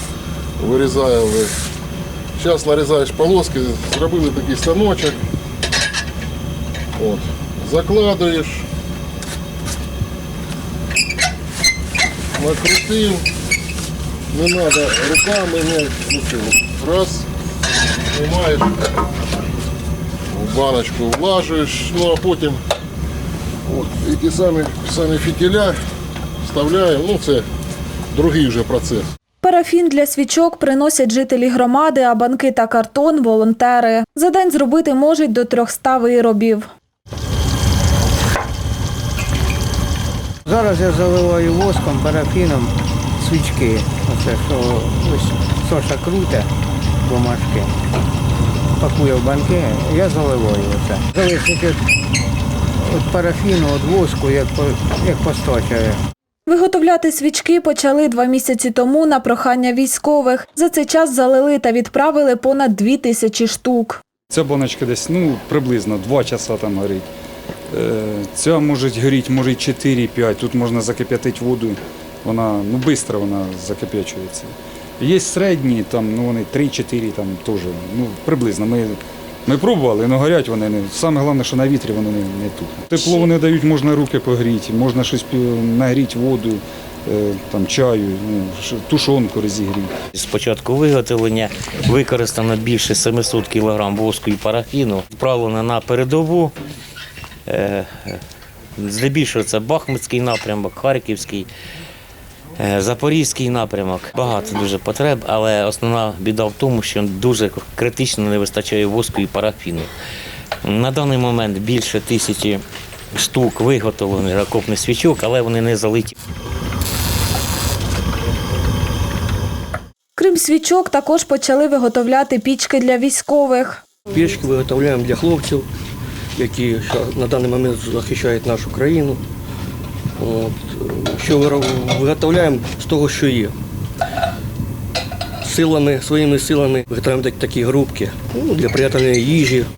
вирізали. Зараз нарізаєш полоски, зробили такий станочок. От. Закладуєш. Накрутив. Не треба руками, не нічого. Раз, знімаєш, в баночку влажуєш, ну а потім от, і ті самі, самі фітіля вставляємо. Ну це другий вже процес. Парафін для свічок приносять жителі громади, а банки та картон – волонтери. За день зробити можуть до 300 виробів. Зараз я заливаю воском, парафіном свічки. Оце що ось Соша круте бумажки. Пакує в банки, я заливаю оце. Залишить від, парафіну, від воску, як, як постачає. Виготовляти свічки почали два місяці тому на прохання військових. За цей час залили та відправили понад дві тисячі штук. Ця баночка десь ну, приблизно 2 часа там горить. Е, Ця може горіти, може 4-5. Тут можна закип'ятити воду. Вона ну, швидко вона закип'ячується. Є середні, там, ну, вони 3-4 там теж. Ну, приблизно. Ми, ми пробували, але горять вони не. Саме головне, що на вітрі вони не, не тухнуть. Тепло вони дають, можна руки погріти, можна щось нагріти воду, е, там, чаю, ну, тушонку розігріти. З початку виготовлення використано більше 700 кг воску і парафіну. Відправлено на передову. Е, е, Здебільшого це Бахмутський напрямок, Харківський, е, Запорізький напрямок. Багато дуже потреб, але основна біда в тому, що дуже критично не вистачає воску і парафіну. На даний момент більше тисячі штук виготовлених окопних свічок, але вони не залиті. Крім свічок, також почали виготовляти пічки для військових. Пічки виготовляємо для хлопців, які на даний момент захищають нашу країну. От. Що виготовляємо з того, що є. Силами, своїми силами виготовляємо так- такі грубки ну, для приготовлення їжі.